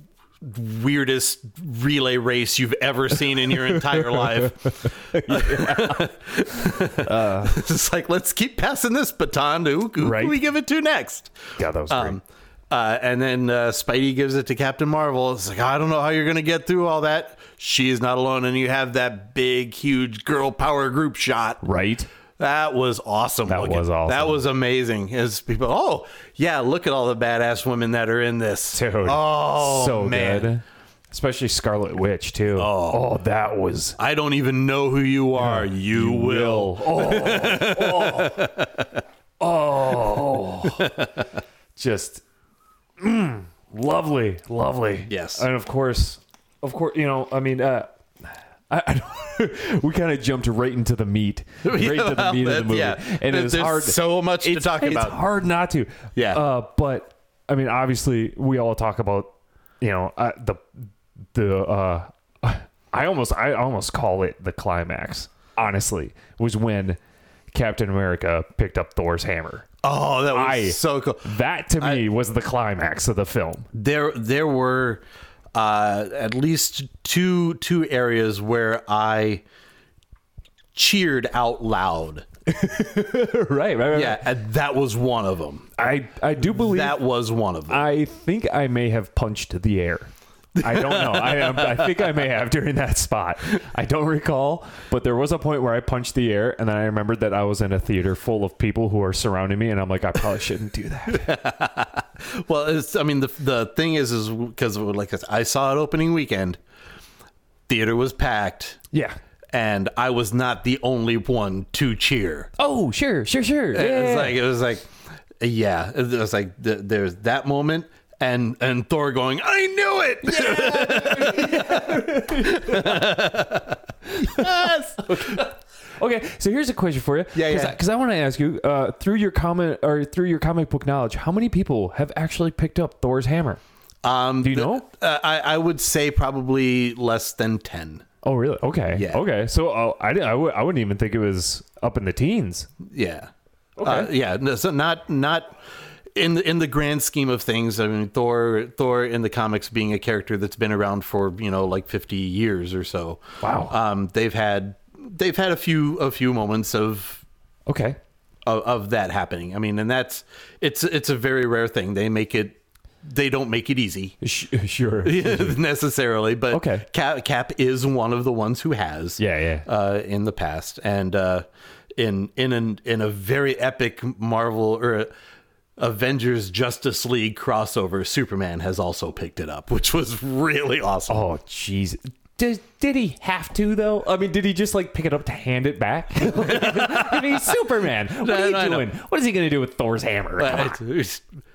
weirdest relay race you've ever seen in your entire life. it's like let's keep passing this baton to who, who Right. can we give it to next? God, that was Um, uh, and then uh, Spidey gives it to Captain Marvel. It's like I don't know how you're gonna get through all that. She is not alone, and you have that big, huge girl power group shot. great, right? That was awesome. That looking. was awesome. That was amazing. As people, oh yeah, look at all the badass women that are in this. Dude, oh so man. good. especially Scarlet Witch too. Oh, that was I don't even know who you are. You, will. just mm, lovely, lovely. Yes. and of course, of course, you know, I mean, uh, I, I don't- we kind of jumped right into the meat, right into the well, meat of the that- movie, yeah. and There- it's there's hard. so much to it's- talk about. It's hard not to. Yeah. uh, but I mean, obviously, we all talk about you know uh, the the. uh I almost I almost call it the climax. Honestly, was when Captain America picked up Thor's hammer. Oh, that was I- so cool. That to me was the climax of the film. there there were uh, at least two two areas where I cheered out loud. right, right, right. Yeah, and that was one of them. I, I do believe That was one of them. I think I may have punched the air. I don't know. I, I think I may have during that spot. I don't recall, but there was a point where I punched the air, and then I remembered that I was in a theater full of people who are surrounding me, and I'm like, I probably shouldn't do that. Uh, Well, it's, I mean, the the thing is, is because like I said, I saw it opening weekend, theater was packed, yeah. and I was not the only one to cheer. Oh, sure, sure, sure. It Yeah. was like it was like, yeah, it was like th- there's that moment. And, and Thor going, I knew it. Okay, so here's a question for you. Yeah, Cause yeah. Because I, want to ask you uh, through your comment or through your comic book knowledge, how many people have actually picked up Thor's hammer? Um, Do you know? Uh, I, I would say probably less than 10. Oh, really? Okay. Yeah. Okay. So oh, I, di- I, w- I wouldn't even think it was up in the teens. Yeah. Okay. Uh, yeah. No, so not, not in the, in the grand scheme of things. I mean, Thor, Thor in the comics being a character that's been around for, you know, like 50 years or so. Wow. Um, they've had, they've had a few, a few moments of, Okay. of, of that happening. I mean, and that's, it's, it's a very rare thing. They make it, they don't make it easy Sh- sure. necessarily, but Okay. Cap, Cap is one of the ones who has. Yeah, yeah. uh, in the past, and uh, in in an, in a very epic Marvel or Avengers Justice League crossover, Superman has also picked it up, which was really awesome. oh, jeez. Did, did he have to though? I mean, did he just like pick it up to hand it back? I mean, he's Superman. What No, are you no, I know. doing? What is he gonna do with Thor's hammer? Come on. But it's-